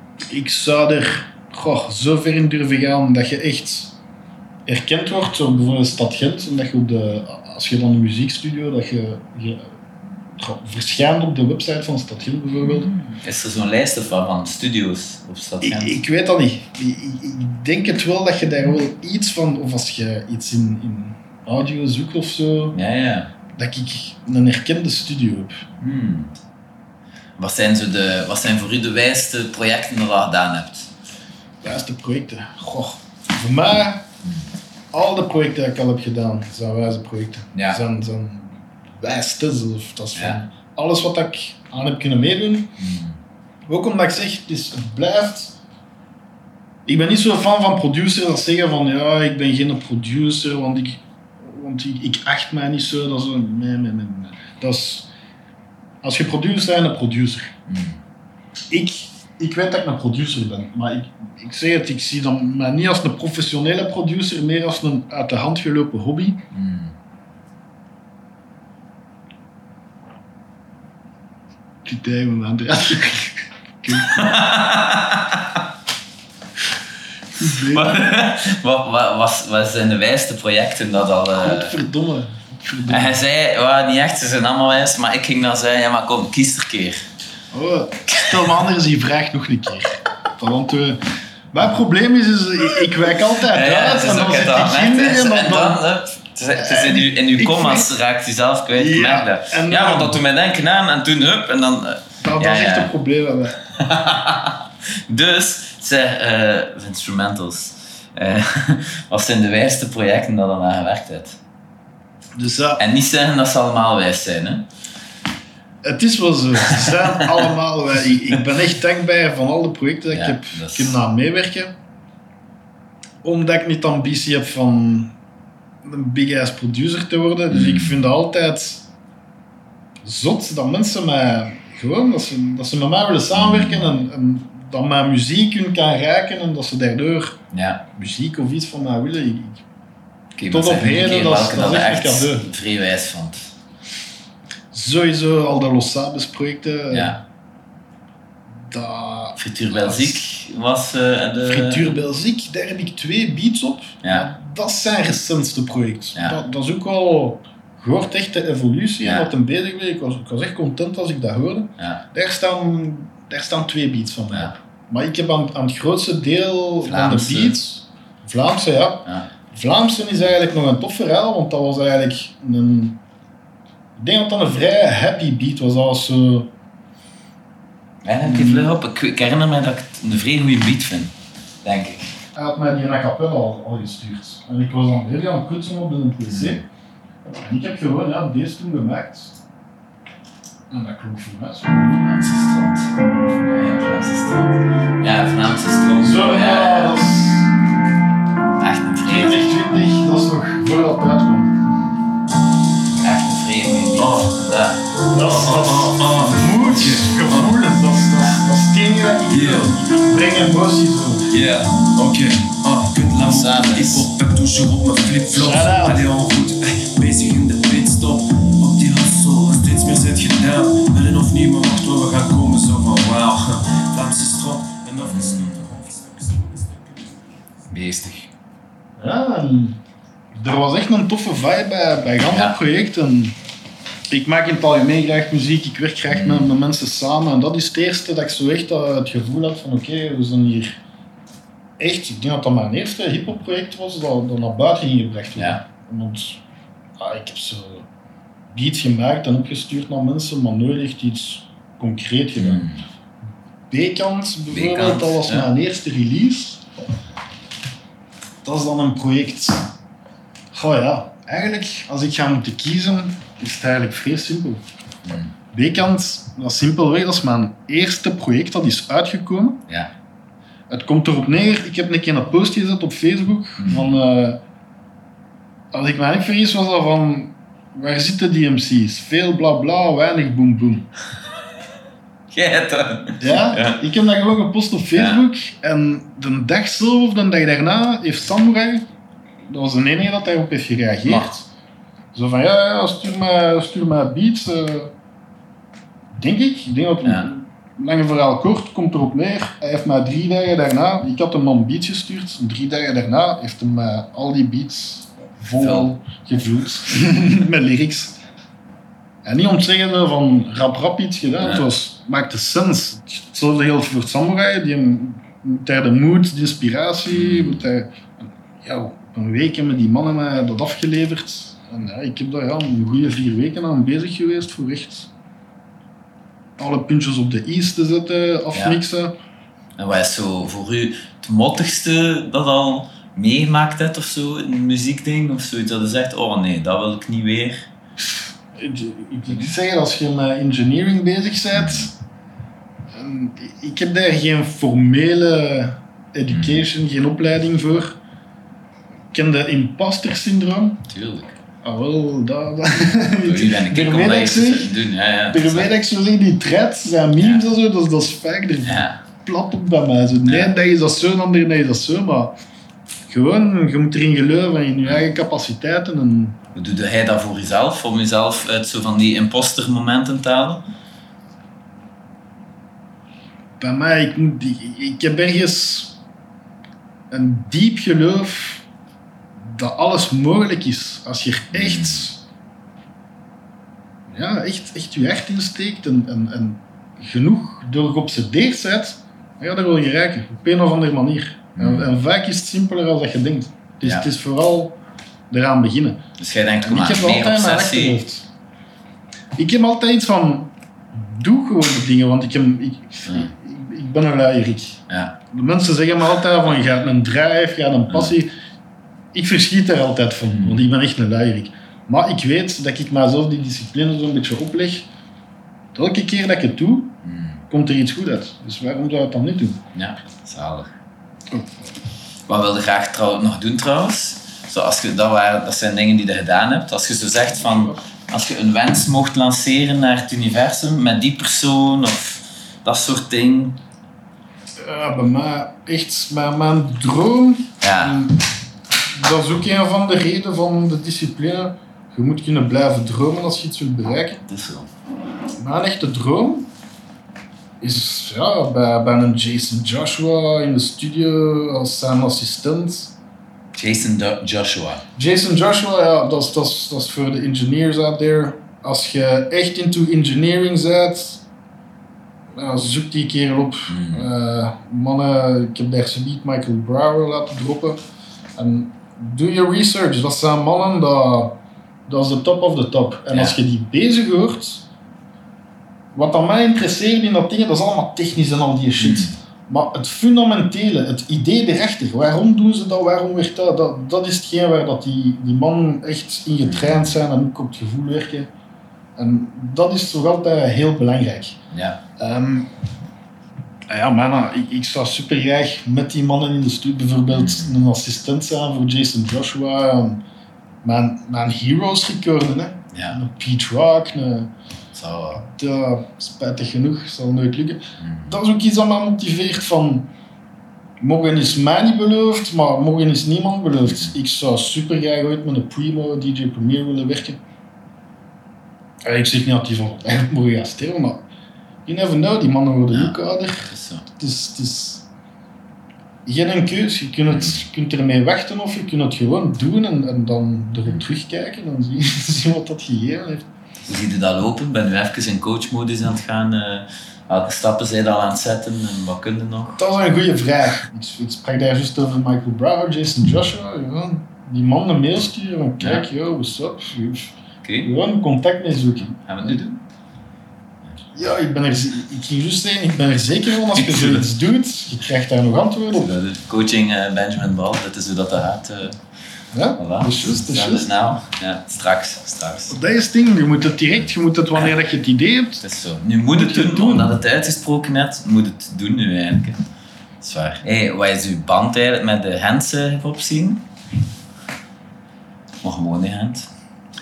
Ik zou er goh, zo ver in durven gaan dat je echt erkend wordt, zo bijvoorbeeld Stad Gent, en dat je op de, als je dan een muziekstudio, dat je, verschijnt op de website van Stad Gent bijvoorbeeld. Is er zo'n lijst of wat van studio's op stad Ik, ik weet dat niet. Ik, denk het wel dat je daar wel iets van, of als je iets in, in audio zoekt of zo, Ja, ja. dat ik een erkende studio heb. Hmm. Wat, zijn zo de, wat zijn voor u de wijste projecten dat je gedaan hebt? Wijste projecten. Goh, voor mij, al de projecten die ik al heb gedaan, zijn wijze projecten. Ja. Zijn, zijn Dat is van Ja. alles wat ik aan heb kunnen meedoen. Hmm. Ook omdat ik zeg, het, is, het blijft. Ik ben niet zo fan van producers dat zeggen van ja, ik ben geen producer, want ik, want ik, ik acht mij niet zo. Dat is een, nee, nee, nee, nee. Dat is, als je producer bent, een producer. Hmm. Ik, ik weet dat ik een producer ben, maar ik, ik zeg het, ik zie dan mij niet als een professionele producer, meer als een uit de hand gelopen hobby. Hmm. Met mijn wat, wat, wat, zijn de wijste projecten dat al... eh, Godverdomme. En hij zei, well, niet echt, ze zijn allemaal wijs, maar ik ging dan zeggen, ja maar kom, kies er een keer. Oh, stel me anders die vraag nog een keer. Want eh, mijn probleem is, is ik, wijk altijd Ja, uit het en dan zit het ik in. Het en dan... Dan dan, het is, het in uw, in uw commas vind- raakt u zelf kwijt, Ja, dat. Ja, dan- want dat doet mij denken aan en toen hup, en dan... eh, dat, is echt een probleem bij mij. Dus, zeg, eh instrumentals. Eh, wat zijn de wijste projecten dat je aan gewerkt hebt? Dus ja, En niet zeggen dat ze allemaal wijs zijn, hè? Het is wel zo. Ze zijn allemaal... wij- Ik, ik ben echt dankbaar van al de projecten dat Ja, ik heb dat is- kunnen aan meewerken. omdat ik niet de ambitie heb van een big ass producer te worden. Dus Mm. ik vind het altijd zot dat mensen mij gewoon, dat ze, dat ze met mij willen samenwerken en, en dat mijn muziek hun kan raken en dat ze daardoor Ja, muziek of iets van mij willen. Ik- Tot op heden, dat dat je echt een echt cadeau. vrij wijs vond. Sowieso al de Los Sabes projecten. Ja, Dat, Frituur Belziek was eh, de... Frituur Belziek, daar heb ik twee beats op. Ja. Dat is zijn recentste project. Ja. Dat, dat is ook wel... Je hoort echt de evolutie en wat hem bezig. Ik was, ik was echt content als ik dat hoorde. Ja, Daar staan, daar staan twee beats van mij. ja, Maar ik heb aan, aan het grootste deel Vlaamse. van de beats... Vlaamse, ja. ja. Vlaamse is eigenlijk nog een tof verhaal, want dat was eigenlijk een... Ik denk dat dat een vrij happy beat was. Was zo... Ja, dan die vlug op. Ik, ik herinner me dat ik het een vrij goede beat vind. Denk ik. Hij had mij die a al, al gestuurd. En ik was dan heel aan het poetsen op de PC. En ik heb gewoon ja, deze toen gemaakt. En dat klonk voor mij zo. Vlaamse strand. Ja, Vlaamse strand. Ja, Vlaamse strand. Zo, ja, ja, ja. dat is Echt een vrij, 2020, dat is nog voordat het uitkwam. Oh. Ja. Dat is, dat is moed, gevoelens, dat is, dat dat is het enige dat ik wil. Ik breng emoties over. Ja. Oké, ah, kut Samen. Ik heb toujours op mijn flipflop. Allee, al goed, bezig in de pitstop. Op die hustle, steeds meer zit gedaan. Willen of niet, maar wacht we gaan komen, zo van wauw. Vlaamse strop en afgesloten Beestig. Ja, er was echt een toffe vibe bij, bij gans Ja. project. En ik maak in het algemeen graag muziek, ik werk graag met, met mensen samen. En dat is het eerste dat ik zo echt eh, het gevoel had van oké, we zijn hier echt, ik denk dat dat mijn eerste hip-hop project was dat, dat naar buiten ging gebracht worden. Ja. Want ah, ik heb zo beats gemaakt en opgestuurd naar mensen, maar nooit echt iets concreet gedaan. Mm. B-kant bijvoorbeeld, dat was ja. mijn eerste release. Dat is dan een project. Goh ja, eigenlijk als ik ga moeten kiezen, is het eigenlijk vrij simpel. Mm. B-kant, dat is simpelweg, dat is mijn eerste project dat is uitgekomen. Ja. Het komt erop neer, ik heb een keer een post gezet op Facebook Mhm. van, eh, als ik me niet vergis, was dat van, waar zitten die MC's? Veel bla bla, weinig boem boem. Ja, Ja. ik heb dat gewoon gepost op Facebook en de dag zelf of de dag daarna heeft Samurai, dat was de enige dat daarop heeft gereageerd. Maar. Zo van, ja, ja stuur mij, stuur mij beats. eh. denk ik. Ik denk dat, Ja. lange verhaal kort, komt erop neer. Hij heeft mij drie dagen daarna, ik had hem een beats gestuurd, drie dagen daarna heeft hij mij al die beats vol gevuld met lyrics. En niet om te zeggen van rap rap iets gedaan, Ja. het was, maakte sens. Hetzelfde geldt voor Samurai, die hem- de mood, de inspiratie, moet hij, ja, op een week hebben die mannen mij dat afgeleverd. En ja, ik heb daar ja, een goede vier weken aan bezig geweest voor echt alle puntjes op de i's te zetten, afmixen. En wat is zo voor u het mottigste dat al meegemaakt hebt of zo, een muziekding of zoiets dat je zegt, oh nee, dat wil ik niet weer. Ik, zeg, als je met engineering bezig bent, en ik heb daar geen formele education, geen opleiding voor. Ik ken de imposter syndroom. Tuurlijk. Ah, wel, dat... dat ik dat dat ik zitten doen. Ja, ja. Dat ik die threads zijn memes en zo, dat, is- dat is vaak er Ja, plat op bij mij. Zo, nee, Ja. dat is dat zo, en ander nee, is dat zo, maar gewoon, je moet erin geloven in je eigen capaciteiten en hoe doe jij dat voor jezelf? Om jezelf uit zo van die imposter momenten te halen? bij mij, ik, moet die- ik heb ergens een diep geloof dat alles mogelijk is. Als je er echt, ja, echt, echt je hart insteekt en, en, en genoeg door geobsedeerd bent, dan ga je er wel geraken. Op een of andere manier. En, en vaak is het simpeler dan dat je denkt. Het is, Ja. het is vooral eraan beginnen. Dus jij denkt, En kom ik maar, heb altijd mijn achterhoofd. Ik heb altijd iets van, doe gewoon de dingen, want ik, heb, ik, Ja. ik, ik ben een luierik. Ja, De mensen zeggen me altijd van, je hebt een drive, je hebt een passie. Ik verschiet daar altijd van, Mm. want ik ben echt een luierik. Maar ik weet dat ik mijzelf die discipline zo'n beetje opleg. Elke keer dat ik het doe, Hmm. komt er iets goed uit. Dus waarom zou ik het dan niet doen? ja zalig. Oh. Wat wil je graag trouw, nog doen trouwens? Zo als je, dat, waren, dat zijn dingen die je gedaan hebt. Als je zo zegt van, als je een wens mocht lanceren naar het universum met die persoon of dat soort ding. Ja, bij mij echt mijn, mijn droom. Ja, dat is ook een van de redenen van de discipline. Je moet kunnen blijven dromen als je iets wilt bereiken. dat is zo. Mijn echte droom is ja, bij, bij een Jason Joshua in de studio als zijn assistent. Jason Do- Joshua. Jason Joshua, ja, dat is, dat, is, dat is voor de engineers out there. Als je echt into engineering bent, ja, zoek die kerel op. Mm. Eh, mannen, ik heb daar niet Michael Brower laten droppen. En doe je research, dat zijn mannen, dat, dat is de top of the top. En Ja. als je die bezig hoort, wat dan mij interesseert in dat ding, dat is allemaal technisch en al die shit. Mm. Maar het fundamentele, het idee erachter, waarom doen ze dat, waarom werkt dat, dat, dat is hetgeen waar dat die, die mannen echt in getraind zijn en ook op het gevoel werken. En dat is toch altijd heel belangrijk. Ja. Ehm, ja, man, ik, ik zou super graag met die mannen in de studio bijvoorbeeld een assistent zijn voor Jason Joshua. Mijn, mijn heroes recorden, hè. Ja, Een Pete Rock, een, zo. ja, spijtig genoeg, zal nooit lukken. Mm. Dat is ook iets dat mij motiveert van... Morgen is mij niet beloofd, maar morgen is niemand beloofd. Ik zou super graag ooit met een Primo, DJ Premier willen werken. Eh, Ik zeg niet dat die van mogen gaan sterven, maar... You never know, die mannen worden Ja. ook ouder. Dat is zo. Het is, het is geen keus. Je kunt, het, je kunt ermee wachten of je kunt het gewoon doen en, en dan erop terugkijken en zien, zien wat dat gegeven heeft. Hoe zie je dat lopen? Ben nu even in coachmodus aan het gaan. eh, welke stappen zijn al aan het zetten en wat kun je nog? Dat is een goede vraag. Ik, sprak daar juist over Michael Brower, Jason Joshua. Die man een mail sturen van kijk, yo, what's up? Gewoon contact mee zoeken. gaan we het nu doen? Ja, ik ben er, ik zeggen, ik ben er zeker van als je zoiets doet, je krijgt daar nog antwoorden op. Dat Coaching eh, Benjamin Bal, dat is hoe dat gaat. eh Ja, voilà. dat is juist, dat is Snel, juist. snel. Ja, straks, straks. Dat is het ding, je moet het direct, je moet het wanneer dat je het idee hebt. Het is zo. Nu moet het Moet doen, het doen. omdat het uitgesproken hebt, moet het doen nu eigenlijk. Dat is waar. Hey, wat is uw band eigenlijk met de hands eh, scene? Maar gewoon die.